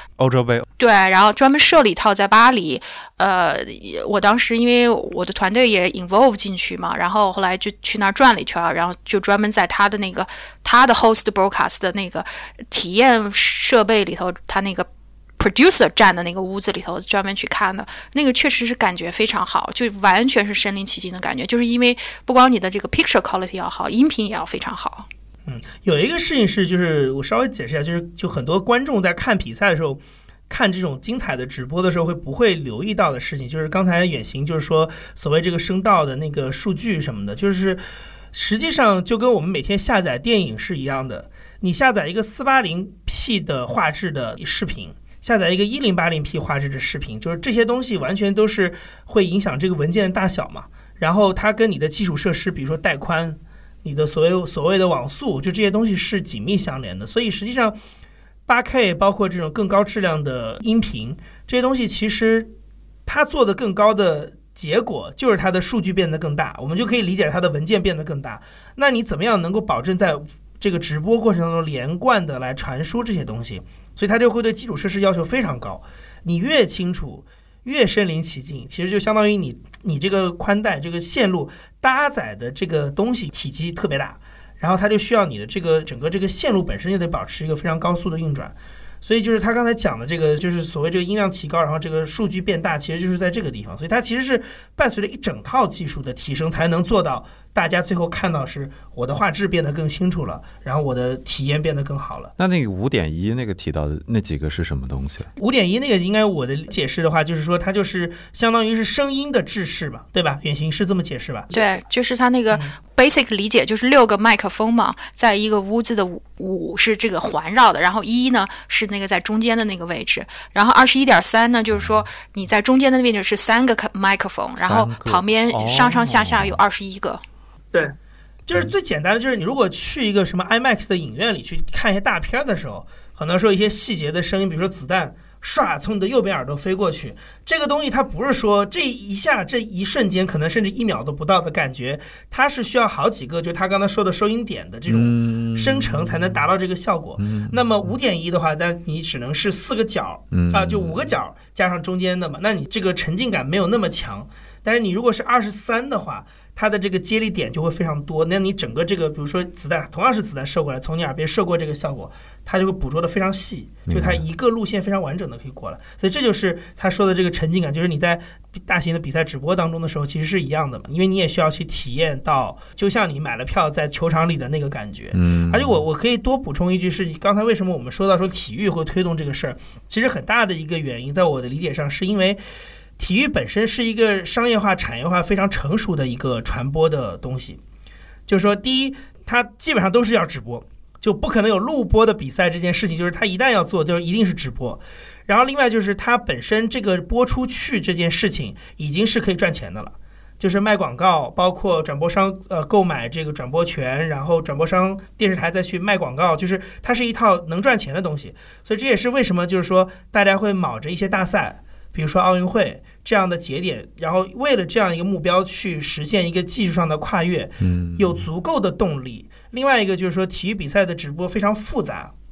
欧洲杯对，然后专门设了一套在巴黎，呃，我当时因为我的团队也 involve 进去嘛，然后后来就去那儿转了一圈，然后就专门在他的那个他的 host broadcast 的那个体验设备里头，他那个 producer 站的那个屋子里头专门去看的，那个确实是感觉非常好，就完全是身临其境的感觉，就是因为不光你的这个 picture quality 要好，音频也要非常好。嗯，有一个事情是，就是我稍微解释一下，就是就很多观众在看比赛的时候，看这种精彩的直播的时候，会不会留意到的事情，就是刚才远行就是说，所谓这个声道的那个数据什么的，就是实际上就跟我们每天下载电影是一样的，你下载一个四八零 P 的画质的视频，下载一个一零八零 P 画质的视频，就是这些东西完全都是会影响这个文件的大小嘛，然后它跟你的基础设施，比如说带宽。你的所谓所谓的网速，就这些东西是紧密相连的，所以实际上，八 K 包括这种更高质量的音频，这些东西其实它做的更高的结果就是它的数据变得更大，我们就可以理解它的文件变得更大。那你怎么样能够保证在这个直播过程当中连贯的来传输这些东西？所以它就会对基础设施要求非常高。你越清楚。越身临其境，其实就相当于你你这个宽带这个线路搭载的这个东西体积特别大，然后它就需要你的这个整个这个线路本身就得保持一个非常高速的运转，所以就是他刚才讲的这个，就是所谓这个音量提高，然后这个数据变大，其实就是在这个地方，所以它其实是伴随着一整套技术的提升才能做到大家最后看到是我的画质变得更清楚了，然后我的体验变得更好了。那那个五点一那个提到的那几个是什么东西？五点一那个应该我的解释的话，就是说它就是相当于是声音的制式吧，对吧？远行是这么解释吧？对，就是它那个 basic 理解就是六个麦克风嘛，在一个屋子的五五是这个环绕的，然后一呢是那个在中间的那个位置，然后二十一点三呢就是说你在中间的位置是三个麦克风，然后旁边上上下下哦有二十一个。对，就是最简单的，就是你如果去一个什么 IMAX 的影院里去看一些大片儿的时候，很多时候一些细节的声音，比如说子弹唰从你的右边耳朵飞过去，这个东西它不是说这一下这一瞬间，可能甚至一秒都不到的感觉，它是需要好几个，就他刚才说的收音点的这种嗯。生成才能达到这个效果。嗯那么五点一的话，那你只能是四个角嗯。啊，就五个角加上中间的嘛，那你这个沉浸感没有那么强。但是你如果是二十三的话，它的这个接力点就会非常多，那你整个这个，比如说子弹同样是子弹射过来，从你耳边射过这个效果，它就会捕捉的非常细，就它一个路线非常完整的可以过来。所以这就是他说的这个沉浸感，就是你在大型的比赛直播当中的时候，其实是一样的嘛，因为你也需要去体验到，就像你买了票在球场里的那个感觉。嗯，而且我我可以多补充一句，是刚才为什么我们说到说体育会推动这个事儿，其实很大的一个原因，在我的理解上，是因为体育本身是一个商业化、产业化非常成熟的一个传播的东西。就是说，第一，它基本上都是要直播，就不可能有录播的比赛这件事情，就是它一旦要做，就一定是直播。然后另外就是它本身这个播出去这件事情已经是可以赚钱的了。就是卖广告，包括转播商呃购买这个转播权，然后转播商电视台再去卖广告，就是它是一套能赚钱的东西。所以这也是为什么就是说大家会卯着一些大赛，比如说奥运会这样的节点，然后为了这样一个目标去实现一个技术上的跨越，嗯有足够的动力。另外一个就是说，体育比赛的直播非常复杂，